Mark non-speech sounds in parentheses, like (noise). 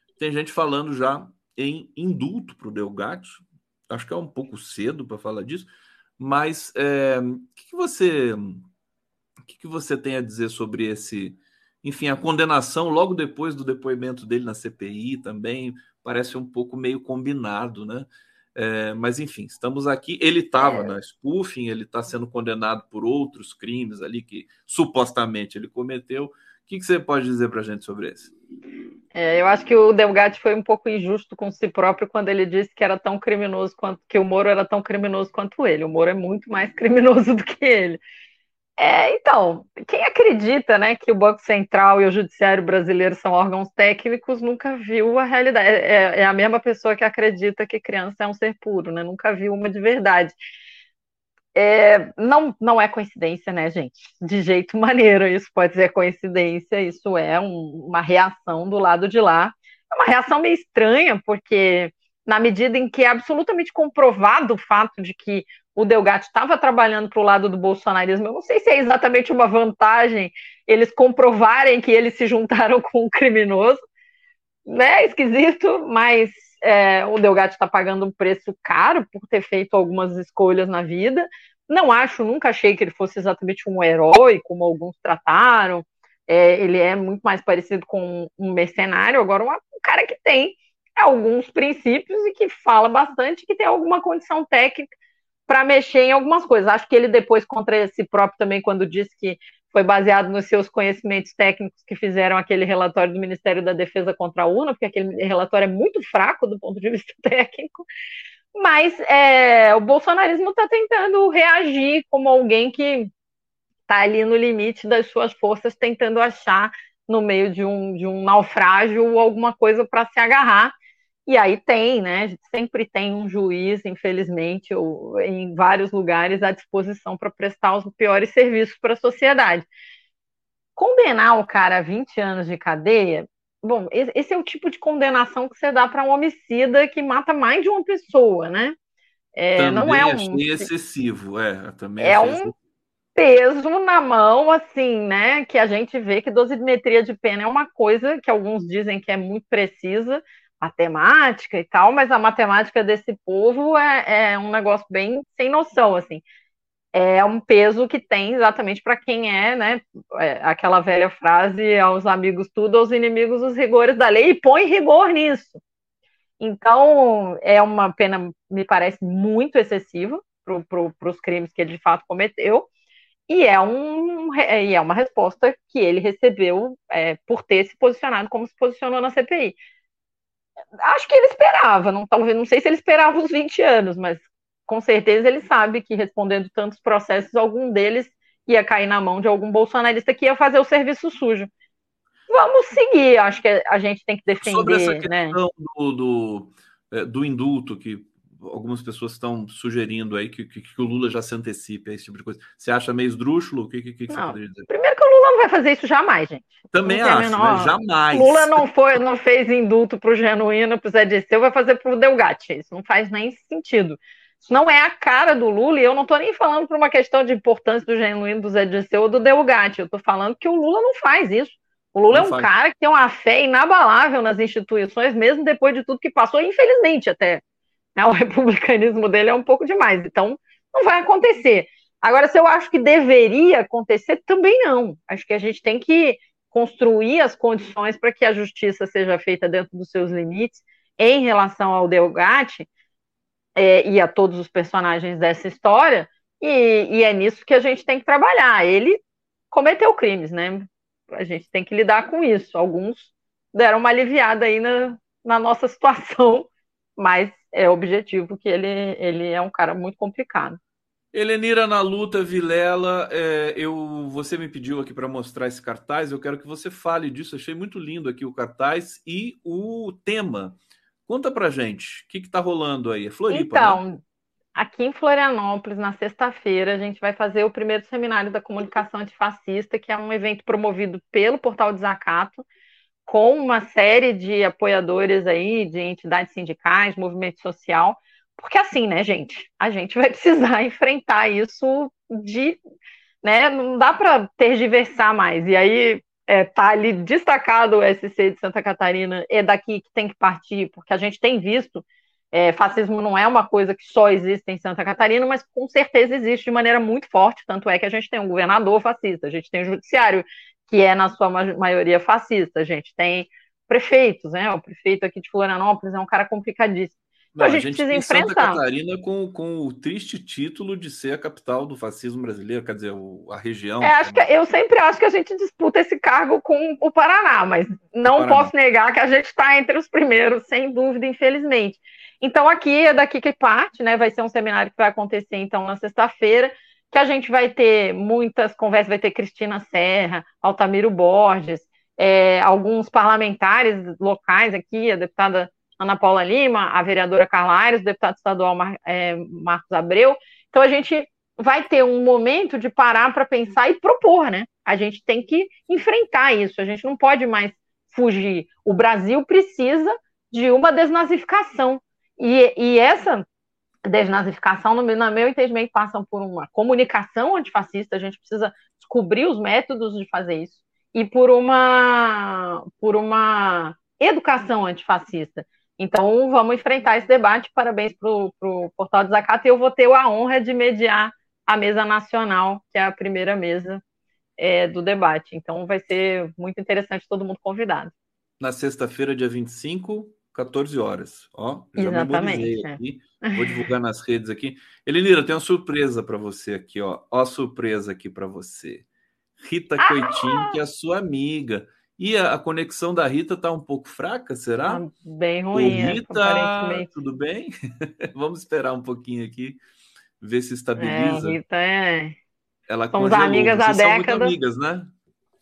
Tem gente falando já em indulto para o Delgatti. Acho que é um pouco cedo para falar disso, mas é, o que, você o que, que você tem a dizer sobre esse, enfim, a condenação logo depois do depoimento dele na CPI também parece um pouco meio combinado, né? É, mas enfim, estamos aqui. Ele estava é. na spoofing, ele está sendo condenado por outros crimes ali que supostamente ele cometeu. O que, que você pode dizer para a gente sobre isso? É, eu acho que o Delgatti foi um pouco injusto com si próprio quando ele disse que era tão criminoso quanto que o Moro era tão criminoso quanto ele. O Moro é muito mais (laughs) criminoso do que ele. É, então, quem acredita né, que o Banco Central e o Judiciário brasileiro são órgãos técnicos nunca viu a realidade. É, é, é, a mesma pessoa que acredita que criança é um ser puro, né? Nunca viu uma de verdade. É, não, não é coincidência, né, gente? De jeito (laughs) maneiro, isso pode ser coincidência, isso é um, uma reação do lado de lá. É uma reação meio estranha, porque na medida em que é absolutamente comprovado o fato de que o Delgatti estava trabalhando para o lado do bolsonarismo. Eu não sei se é exatamente uma vantagem eles comprovarem que eles se juntaram (laughs) com um criminoso, né? Esquisito, mas é, o Delgatti está pagando um preço caro por ter feito algumas escolhas na vida. Não acho, nunca achei que ele fosse exatamente um herói, como alguns trataram. É, ele é muito mais parecido com um mercenário, agora um, um cara que tem alguns princípios e que fala bastante, que tem alguma condição técnica para mexer em algumas coisas. Acho que ele depois contra si próprio também, quando disse que foi baseado nos seus conhecimentos técnicos que fizeram aquele relatório do Ministério da Defesa contra a UNA, porque aquele relatório é muito fraco do ponto de vista (laughs) técnico. Mas é, o bolsonarismo está tentando reagir como alguém que está ali no limite das suas forças, tentando achar no meio de um, de um naufrágio alguma coisa para se agarrar. E aí tem, né? A gente sempre tem um juiz, infelizmente, ou em vários lugares à disposição para prestar os piores serviços para a sociedade. Condenar o cara a 20 anos de cadeia, bom, esse é o tipo de condenação que você dá para um homicida que mata mais de uma pessoa, né? É, também não é um excessivo, é, também é um peso na mão, assim, né? Que a gente vê que dosimetria de pena é uma coisa que alguns dizem que é muito precisa, matemática e tal, mas a matemática desse povo é, é um negócio bem sem noção, assim. É um peso que tem exatamente para quem é, né? É aquela velha frase aos amigos tudo, aos inimigos os rigores da lei, e põe rigor nisso. Então, é uma pena, me parece, muito excessiva para pro, os crimes que ele de fato cometeu, e é, um, é uma resposta que ele recebeu é, por ter se posicionado como se posicionou na CPI acho que ele esperava, não, talvez, não sei se ele esperava os 20 anos, mas com certeza ele sabe que respondendo tantos processos, algum deles ia cair na mão de algum bolsonarista que ia fazer o serviço sujo. Vamos seguir, acho que a gente tem que defender. Sobre essa né? questão né? do, do, é, do indulto que algumas pessoas estão sugerindo aí que, que, que, o Lula já se antecipe a esse tipo de coisa. Você acha meio esdrúxulo? O que, que, que não, você poderia dizer? Primeiro que o Lula não vai fazer isso jamais, gente. Também acho, menor... né? jamais. Lula não, foi, não fez indulto para o Genuíno, para o Zé Disseu, vai fazer para o Delgatti. Isso não faz nem sentido. Isso não é a cara do Lula, e eu não estou nem falando por uma questão de importância do Genuíno, do Zé Disseu ou do Delgatti. Eu estou falando que o Lula não faz isso. O Lula não é um faz. cara que tem uma fé inabalável nas instituições, mesmo depois de tudo que passou, infelizmente até. Né? O (laughs) republicanismo dele é um pouco demais. Então, não vai acontecer. Agora, se eu acho que deveria acontecer, também não. Acho que a gente tem que construir as condições para que a justiça seja feita dentro dos seus limites em relação ao Delgatti é, e a todos os personagens dessa história, e, e, é nisso que a gente tem que trabalhar. Ele cometeu crimes, né? A gente tem que lidar com isso. Alguns deram uma aliviada aí na, na nossa (laughs) situação, mas é objetivo que ele, ele é um cara muito complicado. Helenira na luta, Vilela, é, eu, você me pediu aqui para mostrar esse cartaz, eu quero que você fale disso, achei muito lindo aqui o cartaz e o tema. Conta pra gente, o que está rolando aí? É Floripa, Então, né? aqui em Florianópolis, na sexta-feira, a gente vai fazer o primeiro seminário da comunicação antifascista, que é um evento promovido pelo Portal Desacato, com uma série de apoiadores aí, de entidades sindicais, movimento social, porque assim, né, gente, a gente vai (laughs) precisar enfrentar isso de, né, não dá para tergiversar mais. E aí é, tá ali destacado o SC de Santa Catarina, é daqui que tem que partir, porque a gente tem visto, é, fascismo não é uma coisa que só existe em Santa Catarina, mas com certeza existe de maneira muito forte, tanto é que a gente tem um governador fascista, a gente tem um judiciário que é na sua maioria fascista. A gente tem prefeitos, né? O prefeito aqui de Florianópolis é um cara complicadíssimo. Então, Não, a, gente a gente precisa enfrentar. Santa Catarina com, com o triste título de ser a capital do fascismo brasileiro, quer dizer, o, a região. É, acho que, eu sempre acho que a gente disputa esse cargo com o Paraná, mas não Paraná. posso negar que a gente está entre os primeiros, sem dúvida, infelizmente. Então, aqui é daqui que parte, né? Vai ser um seminário que vai acontecer então na sexta-feira que a gente vai ter muitas conversas, vai ter Cristina Serra, Altamiro Borges, é, alguns parlamentares locais aqui, a deputada Ana Paula Lima, a vereadora Carla Aires, o deputado estadual Mar, é, Marcos Abreu. Então a gente vai ter um momento de parar para pensar e propor, né? A gente tem que enfrentar isso, a gente não pode mais fugir. O Brasil precisa de uma desnazificação. E, e essa desnazificação, no meu entendimento, passam por uma comunicação antifascista, a gente precisa descobrir os métodos de fazer isso, e por uma, por uma educação antifascista. Então, vamos enfrentar esse debate. Parabéns para o Portal de Zacato. E eu vou ter a honra de mediar a mesa nacional, que é a primeira mesa é, do debate. Então, vai ser muito interessante todo mundo convidado. Na sexta-feira, dia 25, 14 horas. Ó, já Exatamente. aqui. Vou divulgar nas redes aqui. Elenira, tem uma surpresa para você aqui, ó. Ó, a surpresa aqui para você. Rita ah! Coitinho, que é a sua amiga. E a, a, conexão da Rita tá um pouco fraca, será? Tá bem ruim. Ô, Rita, tudo bem? (laughs) Vamos esperar um pouquinho aqui, ver se estabiliza. É, Rita é. Ela Somos congelou. amigas Vocês há décadas. amigas, né?